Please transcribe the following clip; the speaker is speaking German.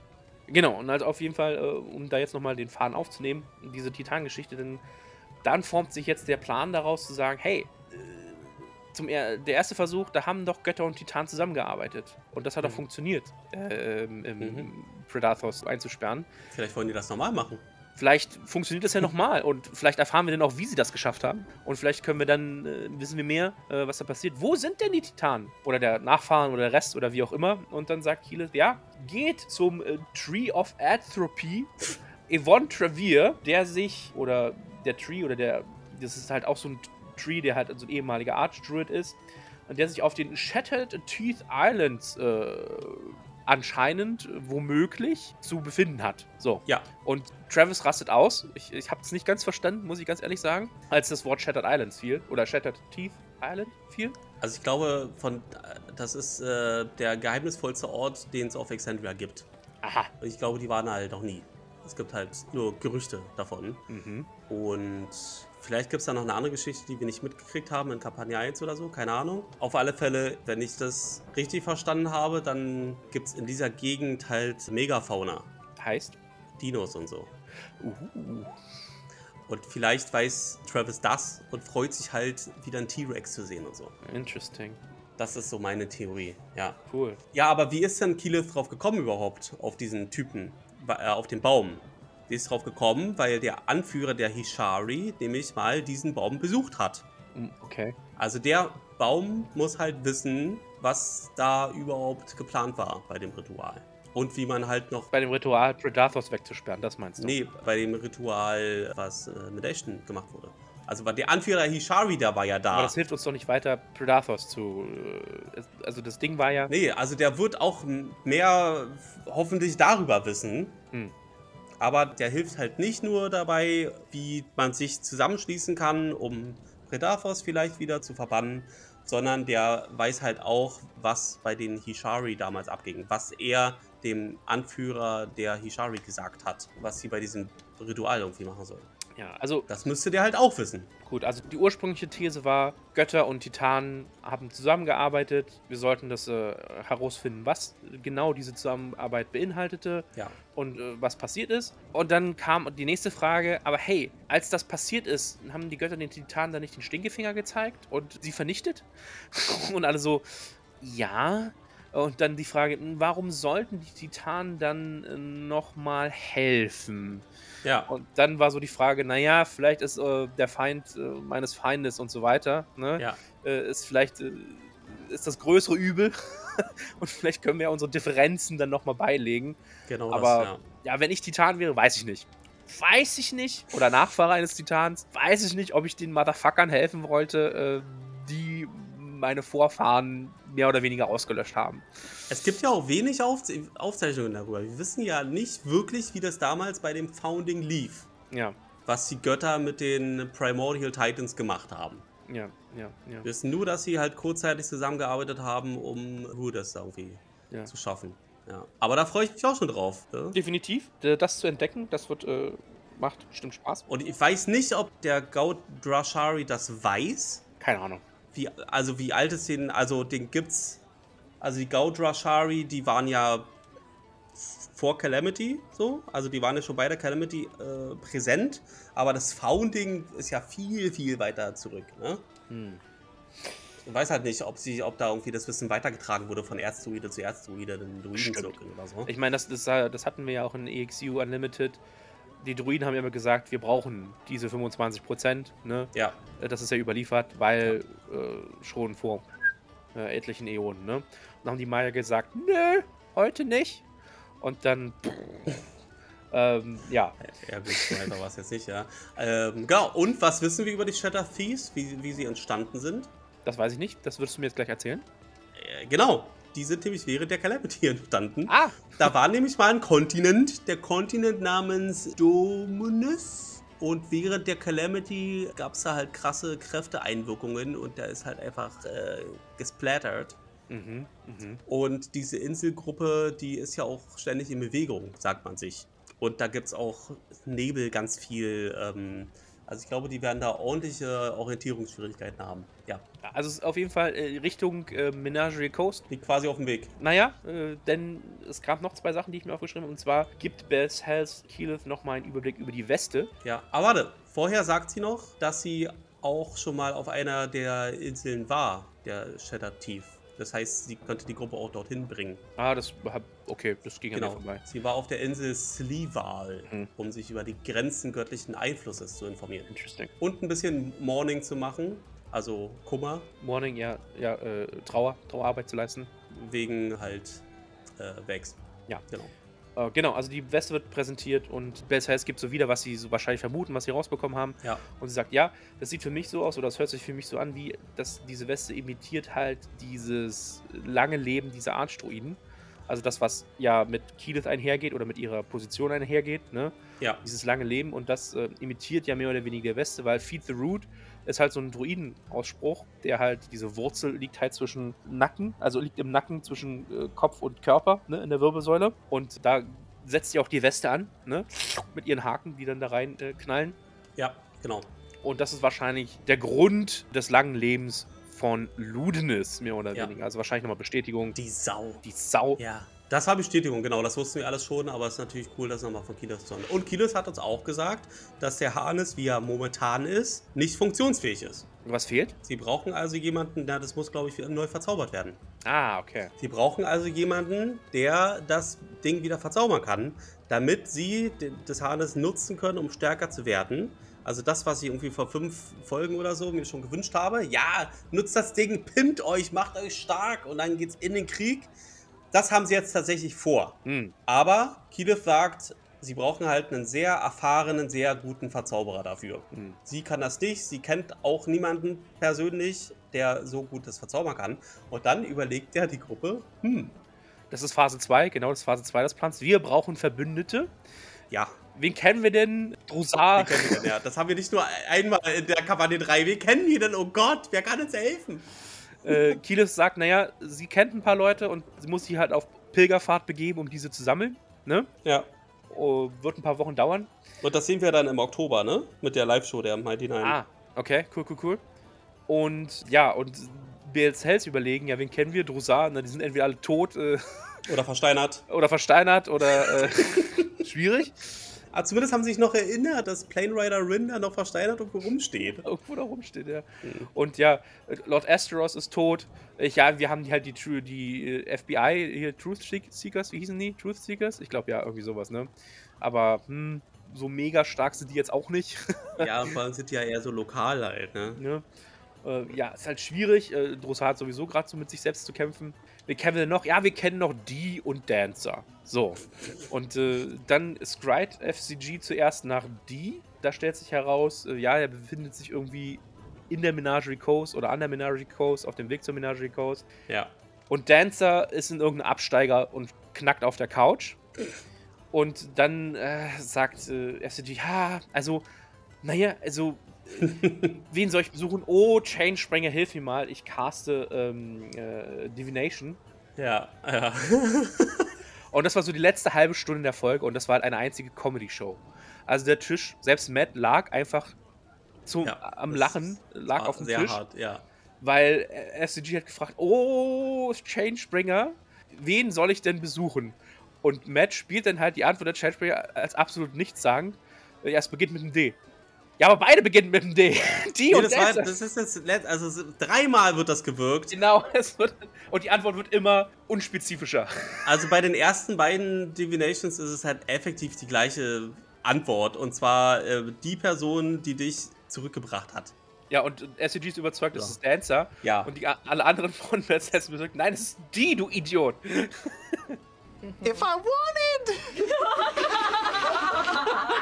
Genau, und also auf jeden Fall, äh, um da jetzt nochmal den Faden aufzunehmen, diese Titangeschichte, denn dann formt sich jetzt der Plan daraus zu sagen, hey, äh, zum er der erste Versuch, da haben doch Götter und Titan zusammengearbeitet. Und das hat Mhm. auch funktioniert, äh, ähm, im Mhm. Predathos einzusperren. Vielleicht wollen die das nochmal machen. Vielleicht funktioniert das ja nochmal und vielleicht erfahren wir dann auch, wie sie das geschafft haben. Und vielleicht können wir dann, äh, wissen wir mehr, äh, was da passiert. Wo sind denn die Titanen? Oder der Nachfahren oder der Rest oder wie auch immer. Und dann sagt Hile, ja, geht zum äh, Tree of Atrophy. Yvonne Trevere, der sich, oder der Tree, oder der, das ist halt auch so ein Tree, der halt so ein ehemaliger Archdruid ist. Und der sich auf den Shattered Teeth Islands äh, anscheinend äh, womöglich zu befinden hat. So. Ja. Und Travis rastet aus. Ich, ich habe es nicht ganz verstanden, muss ich ganz ehrlich sagen, als das Wort Shattered Islands fiel. Oder Shattered Teeth Island fiel. Also ich glaube, von, das ist äh, der geheimnisvollste Ort, den es auf Exandria gibt. Aha. Und ich glaube, die waren da halt noch nie. Es gibt halt nur Gerüchte davon. Mhm. Und vielleicht gibt es da noch eine andere Geschichte, die wir nicht mitgekriegt haben in Campania 1 oder so, keine Ahnung. Auf alle Fälle, wenn ich das richtig verstanden habe, dann gibt es in dieser Gegend halt Megafauna, Heißt. Dinos und so. Uhu. Und vielleicht weiß Travis das und freut sich halt, wieder einen T-Rex zu sehen und so. Interesting. Das ist so meine Theorie, ja. Cool. Ja, aber wie ist denn Kielith drauf gekommen überhaupt, auf diesen Typen, wa- äh, auf den Baum? Die ist drauf gekommen, weil der Anführer der Hishari nämlich mal diesen Baum besucht hat. Mm, Okay. Also der Baum muss halt wissen, was da überhaupt geplant war bei dem Ritual. Und wie man halt noch. Bei dem Ritual Predathos wegzusperren, das meinst du? Nee, bei dem Ritual, was äh, mit Ashton gemacht wurde. Also war der Anführer Hishari, der war ja da. Aber das hilft uns doch nicht weiter, Predathos zu. äh, Also das Ding war ja. Nee, also der wird auch m- mehr hoffentlich darüber wissen. Hm. Aber der hilft halt nicht nur dabei, wie man sich zusammenschließen kann, um Predathos vielleicht wieder zu verbannen, sondern der weiß halt auch, was bei den Hishari damals abging, was er dem Anführer der Hishari gesagt hat, was sie bei diesem Ritual irgendwie machen sollen. Ja, also Das müsste der halt auch wissen. gut, also die ursprüngliche These war, Götter und Titanen haben zusammengearbeitet. Wir sollten das äh, herausfinden, was genau diese Zusammenarbeit beinhaltete. Ja. und äh, was passiert ist. Und dann kam die nächste Frage, aber hey, als das passiert ist, haben die Götter den Titanen dann nicht den Stinkefinger gezeigt und sie vernichtet? und alle so, ja. Und dann die Frage, hm, warum sollten die Titanen dann äh, nochmal helfen? Ja. Und dann war so die Frage, naja, vielleicht ist äh, der Feind äh, meines Feindes und so weiter, ne? Ja. Äh, ist vielleicht äh, ist das größere Übel. und vielleicht können wir ja unsere Differenzen dann nochmal beilegen. Genau Aber- das. Ja. Ja, wenn ich Titan wäre, weiß ich nicht. Weiß ich nicht. Oder Nachfahre eines Titans. Weiß ich nicht, ob ich den Motherfuckern helfen wollte, äh, die meine Vorfahren mehr oder weniger ausgelöscht haben. Es gibt ja auch wenig Aufze Aufzeichnungen darüber. Wir wissen ja nicht wirklich, wie das damals bei dem Founding lief, Ja, was die Götter mit den Primordial Titans gemacht haben. ja, ja, ja. Wir wissen nur, dass sie halt kurzzeitig zusammengearbeitet haben, um Rudas irgendwie Ja. zu schaffen. Ja. Aber da freue ich mich auch schon drauf. Ne? Definitiv. d- Das zu entdecken, das wird, äh, macht bestimmt Spaß. Und ich weiß nicht, ob der Gaud Drashari das weiß. Keine Ahnung. Wie, also wie alt es den, also den gibt's. Also die Gaudrashari, die waren ja vor Calamity so, also die waren ja schon bei der Calamity äh, präsent, aber das Founding ist ja viel, viel weiter zurück. Ne? Hm. Ich weiß halt nicht, ob sie, ob da irgendwie das Wissen weitergetragen wurde von Erzdruide zu Erzdruide, den Stimmt. Druidenzirkel oder so. Ich meine, das, das, äh, das hatten wir ja auch in EXU Unlimited. Die Druiden haben ja immer gesagt, wir brauchen diese 25%, ne? ja, Äh, das ist ja überliefert, weil äh, schon vor äh, etlichen Äonen, ne? Und dann haben die Maya gesagt, nö, heute nicht. Und dann, ähm, ja, ja gut, so einfach war es jetzt nicht, ja. Ähm, genau, und was wissen wir über die Shatter Thieves, wie, wie sie entstanden sind? das weiß ich nicht, das würdest du mir jetzt gleich erzählen. Äh, genau, die sind nämlich während der Calamity entstanden. Ah, Da war nämlich mal ein Kontinent, der Kontinent namens Dominus. Und während der Calamity gab es da halt krasse Kräfteeinwirkungen und der ist halt einfach äh, gesplattert. mhm, mhm. Und diese Inselgruppe, die ist ja auch ständig in Bewegung, sagt man sich. Und da gibt es auch Nebel ganz viel. Ähm, also ich glaube, die werden da ordentliche Orientierungsschwierigkeiten haben. Ja, Also es ist auf jeden Fall äh, Richtung äh, Menagerie Coast. liegt quasi auf dem Weg. Naja, äh, denn es gab noch zwei Sachen, die ich mir aufgeschrieben habe. Und zwar gibt Bells Hells Keyleth nochmal einen Überblick über die Weste. Ja, aber warte, vorher sagt sie noch, dass sie auch schon mal auf einer der Inseln war, der Shattered Tief Das heißt, sie könnte die Gruppe auch dorthin bringen. Ah, das hab, okay, das ging genau. Genau. an mir vorbei. Sie war auf der Insel Slival, Mhm. um sich über die Grenzen göttlichen Einflusses zu informieren. Interesting. Und ein bisschen Mourning zu machen, also Kummer, Morning, ja, ja, äh, Trauer, Trauerarbeit zu leisten. wegen halt äh, Vex. Ja. Genau. Äh, genau, also die Weste wird präsentiert und Bess Hess gibt so wieder, was sie so wahrscheinlich vermuten, was sie rausbekommen haben. Ja. Und sie sagt, ja, das sieht für mich so aus oder das hört sich für mich so an, wie dass diese Weste imitiert halt dieses lange Leben dieser Archtroiden. Also das, was ja mit Keyleth einhergeht oder mit ihrer Position einhergeht, ne? Ja. Dieses lange Leben und das äh, imitiert ja mehr oder weniger die Weste, weil Feed the Root ist halt so ein Druidenausspruch, der halt diese Wurzel liegt halt zwischen Nacken, also liegt im Nacken zwischen äh, Kopf und Körper, ne, in der Wirbelsäule. Und da setzt sie auch die Weste an, ne? Mit ihren Haken, die dann da rein äh, knallen. Ja, genau. Und das ist wahrscheinlich der Grund des langen Lebens von Ludenis, mehr oder Ja. weniger. Also wahrscheinlich nochmal Bestätigung. Die, Die Sau. Sau. Ja. Das war Bestätigung, genau. Das wussten wir alles schon, aber es ist natürlich cool, das nochmal von Kilos zu hören. Und Kilos hat uns auch gesagt, dass der Harnis, wie er momentan ist, nicht funktionsfähig ist. Was fehlt? Sie brauchen also jemanden, na, das muss, glaube ich, wieder neu verzaubert werden. Ah, okay. Sie brauchen also jemanden, der das Ding wieder verzaubern kann, damit sie de- das Harnes nutzen können, um stärker zu werden. Also das, was ich irgendwie vor fünf Folgen oder so mir schon gewünscht habe. Ja, nutzt das Ding, pimmt euch, macht euch stark und dann geht's in den Krieg. Das haben sie jetzt tatsächlich vor. Hm. Aber Kilif sagt, sie brauchen halt einen sehr erfahrenen, sehr guten Verzauberer dafür. Hm. Sie kann das nicht, sie kennt auch niemanden persönlich, der so gut das verzaubern kann. Und dann überlegt ja die Gruppe, hm, Das ist Phase 2, genau, das ist Phase 2 des Plans. Wir brauchen Verbündete. ja, Wen kennen wir denn? wir Drusar. kennen die denn, ja. Das haben wir nicht nur einmal in der Kampagne 3, wir kennen die denn, oh Gott, wer kann uns helfen? Äh, Kielis sagt, naja, sie kennt ein paar Leute und sie muss sich halt auf Pilgerfahrt begeben, um diese zu sammeln. Ne? Ja, Oh, wird ein paar Wochen dauern. und das sehen wir dann im Oktober, ne? Mit der Live-Show der Mighty Nine. Ah, okay, cool, cool, cool. Und ja, und Bills Hells überlegen, ja, wen kennen wir? Drusar, ne, die sind entweder alle tot äh, Oder versteinert. oder versteinert oder äh, schwierig. Aber Ah, zumindest haben sie sich noch erinnert, dass Plane Rider Rinder noch versteinert irgendwo rumsteht. Irgendwo da rumsteht, ja. Mhm. Und ja, äh, Lord Asteros ist tot. Ich, ja, wir haben die halt die, Tru- die äh, FBI, hier Truth Seek- Seekers, wie hießen die? Truth Seekers? Ich glaube ja, irgendwie sowas, ne? Aber hm, so mega stark sind die jetzt auch nicht. Ja, vor allem sind die ja eher so lokal halt, ne? Ne? Äh, ja, ist halt schwierig. Äh, Drossard hat sowieso gerade so mit sich selbst zu kämpfen. Wir kennen wir denn noch? Ja, wir kennen noch die und Dancer. So. Und äh, dann scryt FCG zuerst nach die. Da stellt sich heraus, äh, ja, er befindet sich irgendwie in der Menagerie Coast oder an der Menagerie Coast, auf dem Weg zur Menagerie Coast. Ja. Und Dancer ist in irgendeinem Absteiger und knackt auf der Couch. Und dann äh, sagt äh, FCG, ja, also, naja, also, äh, wen soll ich besuchen? Oh, Chainsprenger, hilf mir mal. Ich caste ähm, äh, Divination. Ja, ja. Und das war so die letzte halbe Stunde der Folge und das war halt eine einzige Comedy-Show. Also der Tisch, selbst Matt lag einfach zum, Ja, am das Lachen, lag War auf dem sehr Tisch. hart, ja. weil äh, FCG hat gefragt, oh, Chainspringer, wen soll ich denn besuchen? Und Matt spielt dann halt die Antwort der Chainspringer als absolut nichts sagen. Ja, es beginnt mit dem D. Ja, aber beide beginnen mit dem D. Die Nee, und das, war, Dancer. das ist jetzt, let- also es- dreimal wird das gewirkt. Genau, das wird, und die Antwort wird immer unspezifischer. Also bei den ersten beiden Divinations ist es halt effektiv die gleiche Antwort. Und zwar äh, die Person, die dich zurückgebracht hat. Ja, und SCG ist überzeugt, es Ja. Ah. ist Dancer. Ja. Und die, alle anderen von Matt Sess besorgt, nein, es ist die, du Idiot. Mm-hmm. If I wanted